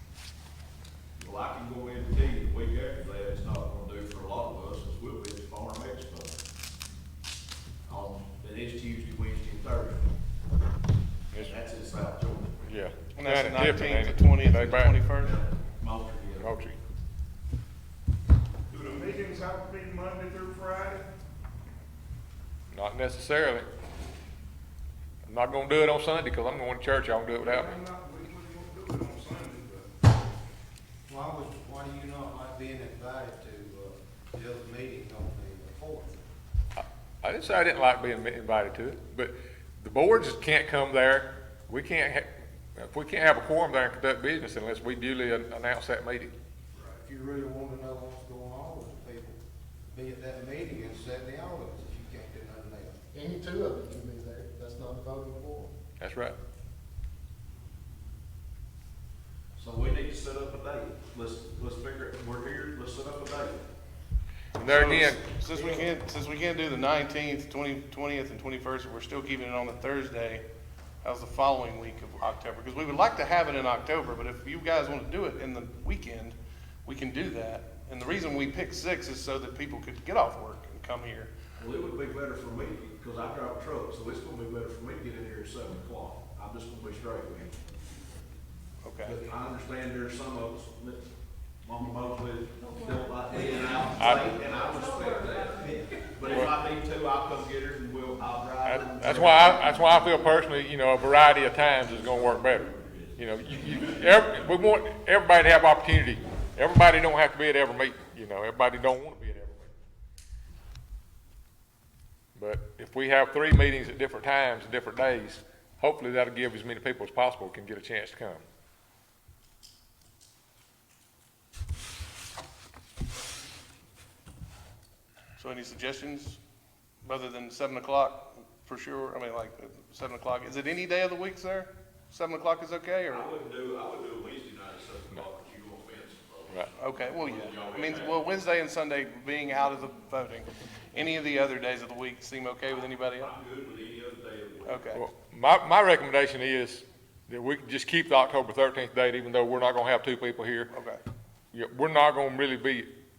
Well, I can go ahead and tell you the week after that, it's not gonna do for a lot of us, as we'll be at the Farm Expo. On, that is Tuesday, Wednesday, and Thursday. Yes, And that's in South Georgia. Yeah. And that's the Kinda different, ain't nineteenth, it? the twentieth, They and the back- twenty-first? Moultrie, yeah. Moultrie. Do the meetings have to be Monday through Friday? Not necessarily. I'm not gonna do it on Sunday, cause I'm going to church, I won't do it without We're me. not- we- we gonna do it on Sunday, but- Why would, why do you not like being invited to, uh, the other meeting on the fourth? I- I didn't say I didn't like being invited to it, but the boards can't come there, we can't ha- if we can't have a quorum there and conduct business unless we duly an- announce that meeting. If you really want to know what's going on with the people, be at that meeting and set the hours, if you can't do nothing else. Any two of you can be there, that's not a voting for. That's right. So we need to set up a date, let's, let's figure it, we're here, let's set up a date. And there again, Since we can't, since we can't do the nineteenth, twenty, twentieth, and twenty-first, we're still keeping it on the Thursday, how's the following week of October? Because we would like to have it in October, but if you guys want to do it in the weekend, we can do that. And the reason we picked six is so that people could get off work and come here. Well, it would be better for me, because I drive a truck, so it's gonna be better for me to get in here at seven o'clock, I'm just gonna be straight with you. Okay. But I understand there's some of us that, Mama Mosley, don't like being out I- late, and I respect that. But if I need to, I'll come get her and we'll, I'll drive her. that- and- that's why, I- that's why I feel personally, you know, a variety of times is gonna work better. You know, you, you, ev- we want everybody to have opportunity. Everybody don't have to be at every meeting, you know, everybody don't wanna be at every meeting. But if we have three meetings at different times, and different days, hopefully that'll give as many people as possible can get a chance to come. So any suggestions, other than seven o'clock, for sure, I mean, like, uh, seven o'clock, is it any day of the week, sir? Seven o'clock is okay, or, I wouldn't do, I would do a Wednesday night at seven o'clock, but you won't be in some Right. okay, well, yeah, I mean, well, Wednesday and Sunday being out of the voting, any of the other days of the week seem okay with anybody trouble. else? I'm good with any other day of the week. Okay, Well, my, my recommendation is that we can just keep the October thirteenth date, even though we're not gonna have two people here. okay, Yeah, we're not gonna really be